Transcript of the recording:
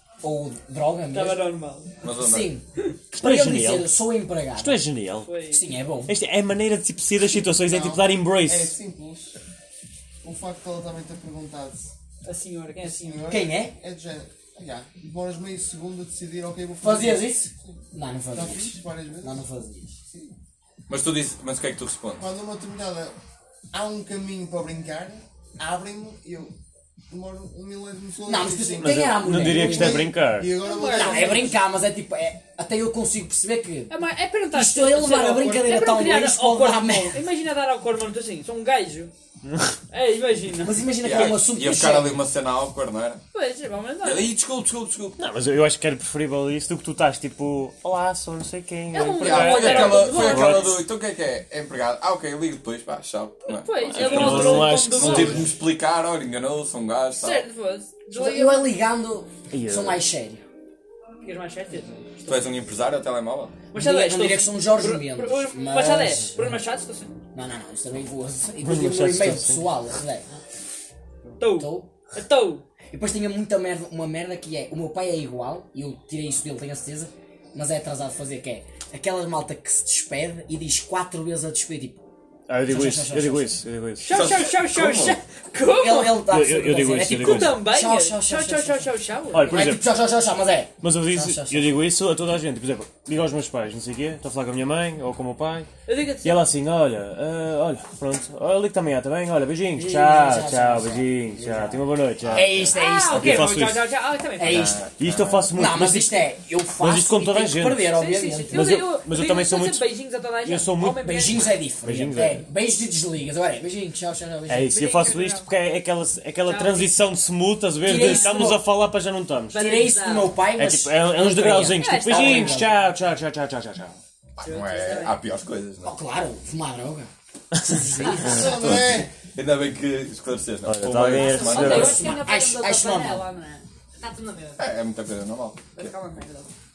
ou droga Estava mesmo? normal. Mas, André, Sim. Isto Para é ele genial. dizer, sou empregado. Isto é genial. Foi. Sim, é bom. Isto é a maneira de tipo, sair das situações, é tipo dar É embrace. simples. O facto de ela também ter perguntado se A senhora, quem é a senhora? senhor Quem é? É de género. Olha, demoras meio segundo a decidir, ok, vou fazer. Fazias isso? Não, não Já fazias. fiz várias vezes. Não, não fazias. mas tu dizes, mas o que é que tu respondes? Quando uma determinada há um caminho para brincar, abrem-me e eu demoro um milésimo de segundo. Não, a mas decidir. quem é a Não diria mulher? que isto é brincar. E agora vou Não, é brincar, mas é tipo, é, até eu consigo perceber que. É, mas é perguntar Isto é levar a ao brincadeira corno. tão perguntar longe ao que pode dar corno. merda. Imagina dar ao corno, mano, assim, sou um gajo. é, imagina. Mas imagina que é um Ia, assunto ia que ficar chega. ali uma cena awkward, não era? Pois, é vamos andar. Ele, "Ih, desculpe, desculpe, desculpe. Não, mas eu- eu acho que era preferível isso do que tu estás tipo, olá, sou não sei quem. É ou um- Ya, empregado." Não, ah, foi era aquela, outro foi lado. aquela do. Então o que é que é? É empregado. Ah, ok, ligo depois, pá, tchau. Não é? Pois, Ah, ele então, não não acho que Não não. alterou tive o de me explicar, olha, enganou-se um gajo, sabe? Certo, fosse. Eu Desliga. é um- ligando, Ai, sou eu- mais sério. Ficas mais então. certo. Tu és um empresário ao telemóvel? Machado é. Não diria que são Jorge Mendes, mas- Machado é. Bruno Machado, estou assim. Não, não, não, isso também vou. E depois Mas tinha o meu já um e-mail estou, sim. pessoal, André. Estou. Estou. Estou. E depois tinha muita merda, uma merda que é, o meu pai é igual, e eu tirei isso dele, tenho a certeza, mas é atrasado fazer, que é aquela malta que se despede e diz quatro vezes a despedir, tipo, Ah, eu digo isso, eu digo isso, eu digo isso. Tchau, tchau, tchau, tchau, tchau. Como? ele, ele dá a Eu- eu- perceber eu o que eu quero digo dizer, isso, eu é digo tipo, Tu também. Tchau, Tchau, tchau, tchau, tchau, tchau, tchau, tchau. Olha, por não é exemplo, tipo, tchau, tchau, tchau, tchau, mas é. Mas eu, Tchau, disse, tchau, tchau. eu digo isso a toda a gente. Por exemplo, digo aos meus pais, não sei o quê, estou a falar com a minha mãe ou com o meu pai. Eu digo E assim. ela assim, olha, ah, olha, pronto, olha ali que também há, está bem? Olha, beijinhos, Beijinhos, tchau, tchau, tchau, tchau. beijinhos, tchau, tenha uma boa noite, tchau. É isto, é Ah, isto, ok, Eu bom, faço tchau, isso. tchau, tchau. Ah, eu também é faço. isto. E isto eu faço muito, Não, mas isto é, eu faço Mas isto com e toda a tenho que gente. perder, Sim, sim, obviamente. sim. Mas eu- mas eu digo também sou sempre muito- Beijinhos a toda a gente. sou muito- Homem, Beijinhos é diferente. Beijinhos Beijinhos, é. é. beijos e desligas. Agora é beijinhos, tchau, tchau, tchau. Beijinhos. É isso, eu faço isto porque é aquela, aquela transição de smooth, às vezes, Tirei de isso estamos do- a falar para já não estamos. Tirei isso do meu pai, É mas. tipo, é, é uns degrauzinhos, tipo, É, está beijinhos, bem. tchau, tchau, tchau, tchau, tchau, tchau, tchau. Pá, não é. Há piores coisas, não Oh, é? claro, fumar droga. é. é? Ainda bem que esclareceste, não é? Olha, Pô, talvez bem, esse- mas- Olha, eu acho que Sim, ainda acho- falamos da acho normal. panela, não é? Está tudo na mesa. É, é muita coisa normal. Vai ficar uma merda.